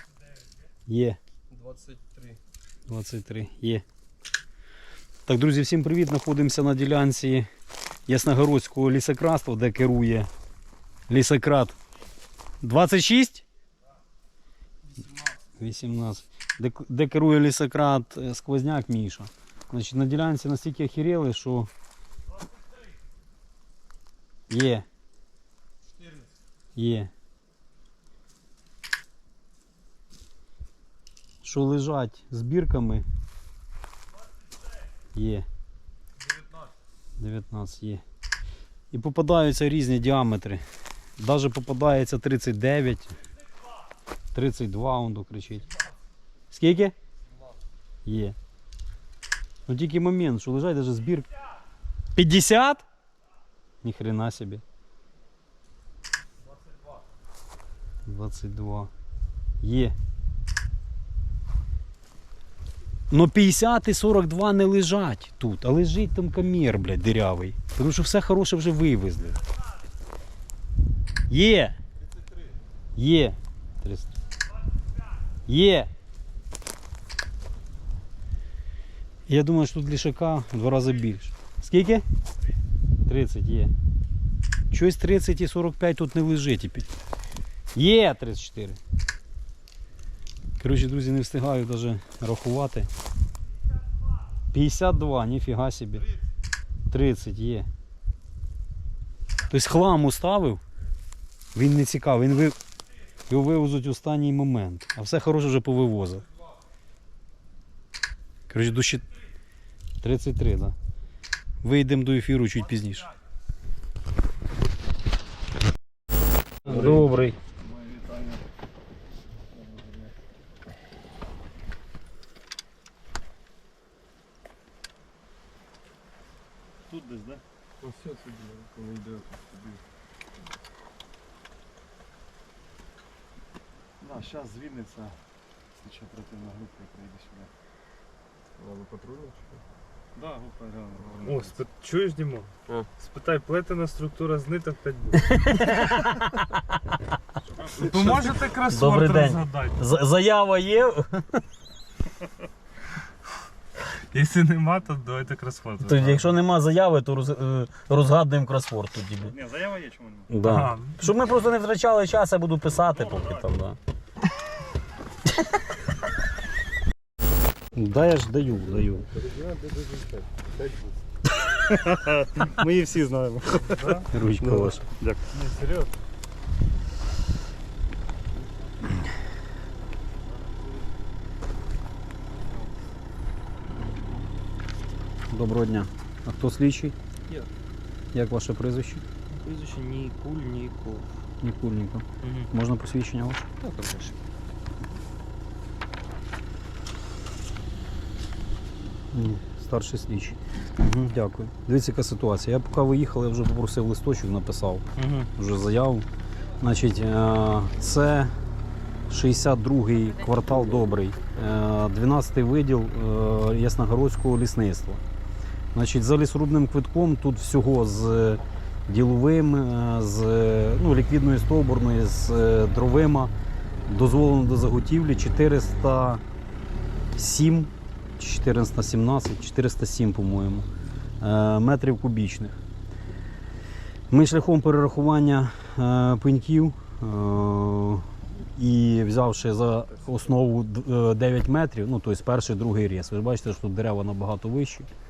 Є. 23. 23 є. Так, друзі, всім привіт. Знаходимося на ділянці Ясногородського лісократства, де керує лісократ. 26? 18. Де, де керує лісократ е, сквозняк Міша. Значить, на ділянці настільки охерели, що. Є. 14. Є. Що лежать збірками? Є. 19. 19 є. І попадаються різні діаметри. Навіть попадається 39. 32 он кричить. Скільки? Є. Ну тільки момент, що лежать даже збір. 50? Ніхрена собі. 22. 22. Є. Но 50 і 42 не лежать тут, а лежить там камір, блядь, дирявий. Тому що все хороше вже вивезли. Є! 33. Є! 300. Є! Я думаю, що тут лішака в два рази більше. Скільки? 30 є. Щось 30 і 45 тут не лежить. Є 34. Коротше, друзі, не встигаю навіть рахувати. 52, ніфіга собі. 30 є. Тобто хлам уставив, він не цікавий, він ви... його вивезуть у останній момент. А все хороше вже повивозив. Коротше, щит... 33, так. Да. Вийдемо до ефіру чуть пізніше. Добрий. Моє вітання. Тут десь, да? Ось все сюди, коли йде сюди. Да, зараз звільниться слідча оперативна група прийде сюди. Ладно, патрульно чи? Да, група реально. О, спи... чуєш, Дімо? А. Спитай, плетена структура з ниток 5 буде. Ви можете Добрий кросворд день. розгадати? Заява є. Якщо нема, то давайте кросворд. То, якщо нема заяви, то роз, е, розгадуємо кросворд тоді. Ні, заява є, чому нема? Да. Ага. Щоб ми просто не втрачали час, я буду писати поки там, да. Да, я ж даю, даю. Ми її всі знаємо. Ручка Ну. ваша. Ні, серйозно. Доброго дня. А хто слідчий? Я. Як ваше прізвище? Прізвище ні куль, ні ков. Нікульненко. Угу. Можна посвідчення ваше? Так, конечно. Ні. Старший слідчий. Угу, дякую. Дивіться, яка ситуація. Я поки виїхав, я вже попросив листочок, написав. Угу. вже заяву. Значить, е, це 62-й квартал добрий, е, 12-й виділ е, Ясногородського лісництва. Значить, за лісорубним квитком тут всього з діловим, е, з ну, ліквідною стовбурною, з е, дровима дозволено до заготівлі 407 чи 417, 407, по-моєму, е, метрів кубічних. Ми шляхом перерахування е, пеньків е, і взявши за основу е, 9 метрів, ну тобто перший, другий різ. Ви бачите, що тут дерева набагато вищі,